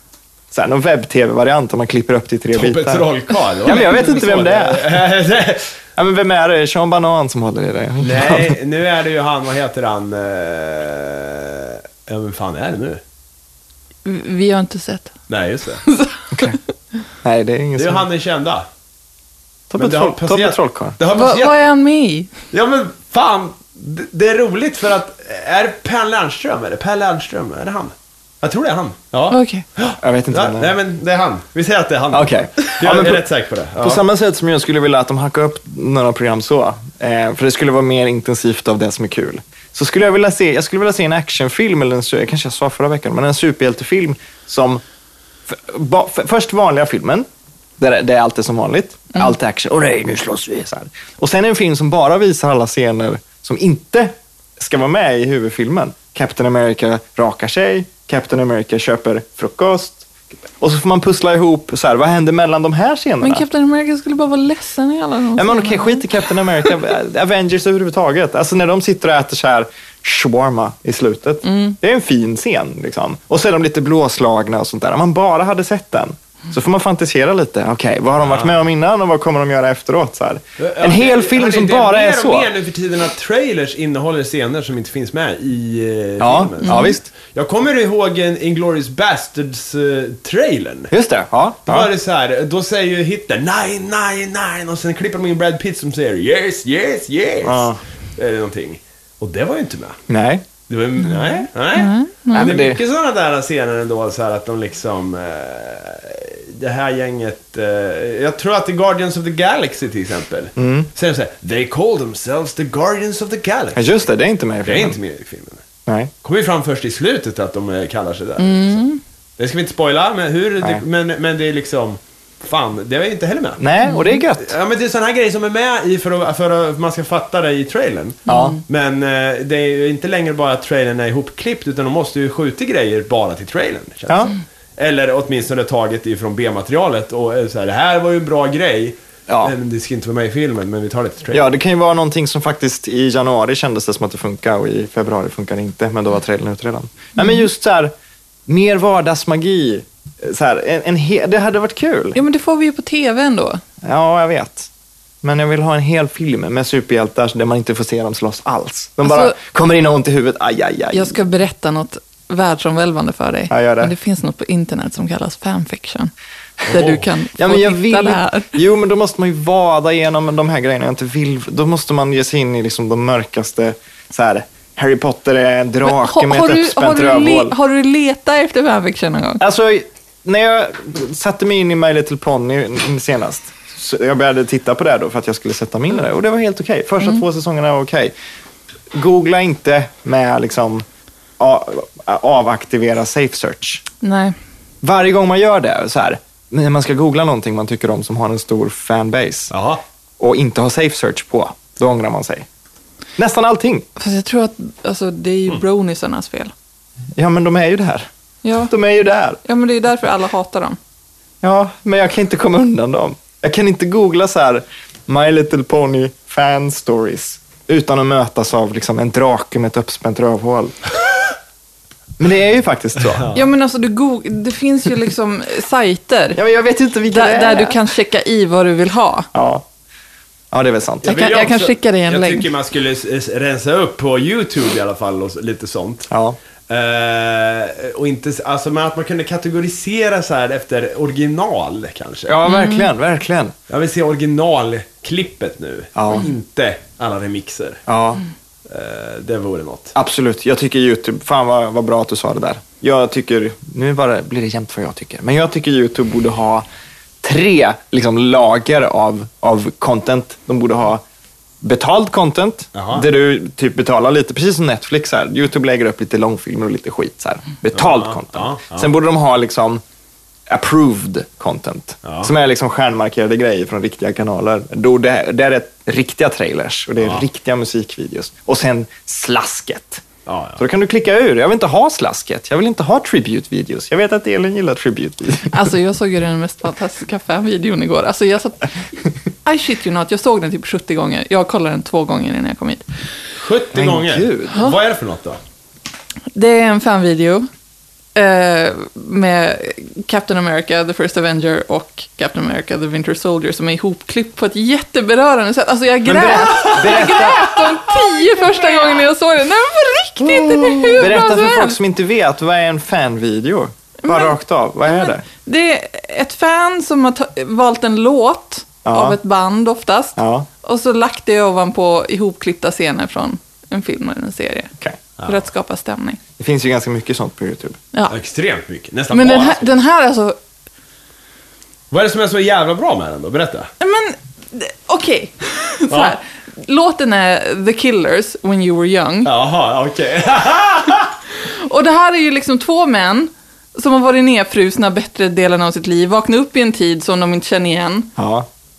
Så här, någon webb-tv-variant där man klipper upp det i tre Tobbe bitar. Trollkarl. Ja, men jag vet inte vem det är. Ja, men vem är det? Sean Banan som håller i det? Nej, nu är det ju han, vad heter han? eh, Ja, men fan är det nu? Vi- Vi har inte sett. Nej, just det. Nej, det är ingen Det är ju som... han den kända. Tobbe, Men det har Troll... Tobbe passerat- Trollkarl. Det har Va, vad passerat. är han med i? Ja, men fan. Det, det är roligt för att, är det Per Lernström? Är det Per Lernström? Är det han? Jag tror det är han. Ja. Okej. Jag vet inte Ja, vem det nej, är. men det är han. Vi säger att det är han. Okej. Ja, Jag men är på- rätt säker på det. På Ja. samma sätt som jag skulle vilja att de hackar upp några program så, eh, för det skulle vara mer intensivt av det som är kul. Så skulle jag vilja se, jag skulle vilja se en actionfilm, eller en, su- kanske jag sa förra veckan, men en superhjältefilm som... För, ba, för, först vanliga filmen, där det- det är allt är som vanligt. Allt är action. Och nej, nu slåss vi. Så här. Och sen en film som bara visar alla scener som inte ska vara med i huvudfilmen. Captain America rakar sig, Captain America köper frukost. Och så får man pussla ihop, så här, vad händer mellan de här scenerna? Men Captain America skulle bara vara ledsen i alla de Ja, men okej, scenerna. skit i Captain America. Avengers överhuvudtaget. Alltså när de sitter och äter så här shawarma i slutet. Mm. Det är en fin scen. Liksom. Och så är de lite blåslagna och sånt där. Om man bara hade sett den så får man fantisera lite. Okej, vad har de varit med om innan och vad kommer de göra efteråt? Så här. En hel film som bara är Det är så. mer och mer nu för tiden att trailers innehåller scener som inte finns med i eh, Ja, filmen. ja, visst. Jag kommer ihåg en Inglourious Bastards-trailern. Just det, ja. Då ja. var det så här, då säger ju Hitler nej, nej, nej och sen klipper de in Brad Pitt som säger yes, yes, yes. Ja. Eller någonting. Och det var ju inte med. Nej. Det var, nej, nej. nej. Det Men det- är mycket sådana där scener ändå, så här att de liksom... Eh, det här gänget... Eh, jag tror att det är Guardians of the Galaxy till exempel. Mm. Säger de så här, they call themselves the Guardians of the Ja, Galaxy. Just det, det är inte med i Det är filmen. inte med i filmen. Nej. Kommer ju fram först i slutet att de eh, kallar sig där. Så. Det ska vi inte spoila, men, hur, Nej. det, men, men det är liksom... Fan, det var ju inte heller med. Nej, och det är gött. Ja men det är sådana här grejer som är med i för att, för att man ska fatta det i trailern. Mm. Ja. Men eh, det är ju inte längre bara att trailern är ihopklippt utan de måste ju skjuta grejer bara till trailern. känns Ja. det. Eller åtminstone taget ifrån B-materialet och eh, så här, det här var ju en bra grej. Ja. Men det ska inte vara med i filmen men vi tar det till trailern. Ja, det kan ju vara någonting som faktiskt i januari kändes det som att det funkar och i februari funkar det inte, men då var trailern ute redan. Nej, Mm. men just så här, mer vardagsmagi. Så här, en, en he- det hade varit kul. Ja, men det får vi ju på tv ändå. Ja, jag vet. Men jag vill ha en hel film med superhjältar där man inte får se dem slåss alls. De bara Alltså- kommer in och har ont i huvudet. Aj, aj, aj. Jag ska berätta något världsomvälvande för dig. Ja, gör det. Men det finns något på internet som kallas fanfiction. Där du kan Ja, få men jag hitta vill... det här. Jo, men då måste man ju vada igenom de här grejerna jag inte vill. Då måste man ge sig in i liksom de mörkaste, så här, Harry Potter är en Men drake har, med har, ett du, har, uppspänt du rövhål. le, har du letat efter fanfiction någon gång? Alltså, när jag satte mig in i My Little Pony senast, så jag började titta på det då för att jag skulle sätta mig in i det och det var helt okej. Första två säsongerna var okej. Googla inte med liksom a- avaktivera safe search. Nej. Varje gång man gör det, så här, när man ska googla någonting man tycker om som har en stor fanbase Jaha. och inte har safe search på, då ångrar man sig. Nästan allting. Fast jag tror att alltså, det är ju Mm. brownisarnas fel. Ja, men de är ju där. Ja. De är ju där. ja, men det är därför alla hatar dem. Ja, men jag kan inte komma undan dem. Jag kan inte googla så här My Little Pony fan stories utan att mötas av liksom en drake med ett uppspänt rövhål. Men det är ju faktiskt så. Ja, Ja, men alltså du goog- det finns ju liksom sajter men jag vet ju inte vilka det där, är. där du kan checka i vad du vill ha. Ja, ja det är väl sant. Jag kan- vill jag kan skicka dig en jag länk. tycker man skulle s- s- rensa upp på YouTube i alla fall och s- lite sånt. Ja. Eh, och inte, s- alltså men att man kunde kategorisera så här efter original kanske. Ja, Mm. verkligen, verkligen. Jag vill se originalklippet nu. Ja. Och inte alla remixer. Ja, Eh, det vore något. absolut. Jag tycker YouTube, fan vad, vad bra att du sa det där. Jag tycker, nu bara blir det jämnt vad jag tycker, men jag tycker YouTube borde ha tre liksom, lager av, av content. De borde ha betald content, Jaha. där du typ betalar lite, precis som Netflix. Så här. YouTube lägger upp lite långfilmer och lite skit. Så här. Betald Ja, content. ja, ja. Sen borde de ha liksom approved content, Ja. som är liksom stjärnmarkerade grejer från riktiga kanaler. Då det, där är riktiga trailers och det är Ja. riktiga musikvideos. Och sen slasket. Ja, ja. Så då kan du klicka ur. Jag vill inte ha slasket. Jag vill inte ha tribute-videos. Jag vet att Elin gillar tribute-videos. Alltså jag såg ju den mest fantastiska fanvideon igår. Alltså jag satt... I shit you not, jag såg den typ 70 gånger. Jag kollade den två gånger innan jag kom hit. 70 Men gånger. gud. Vad är det för något då? Det är en fanvideo eh, med Captain America, The First Avenger och Captain America, The Winter Soldier som är ihopklippt på ett jätteberörande sätt. Alltså jag grät, jag grät de tio första gångerna jag såg den. Nej men på riktigt, den Mm. är hur bra Berätta som för folk helst. som inte vet, vad är en fan-video? Bara rakt av, vad är det? Det är ett fan som har ta- valt en låt Ja. av ett band oftast. Ja. Och så lagt det ovanpå ihopklippta scener från en film eller en serie. Okej. För att skapa stämning. Det finns ju ganska mycket sånt på YouTube. Ja. Extremt mycket. Nästan Men bara. den här, den här alltså, Vad är det som är så jävla bra med den då? Berätta. Nej, men d- okej. Så här. Låten är The Killers, When You Were Young. Jaha, okej. Och det här är ju liksom två män som har varit nedfrusna bättre delen av sitt liv, vaknat upp i en tid som de inte känner igen. Ja.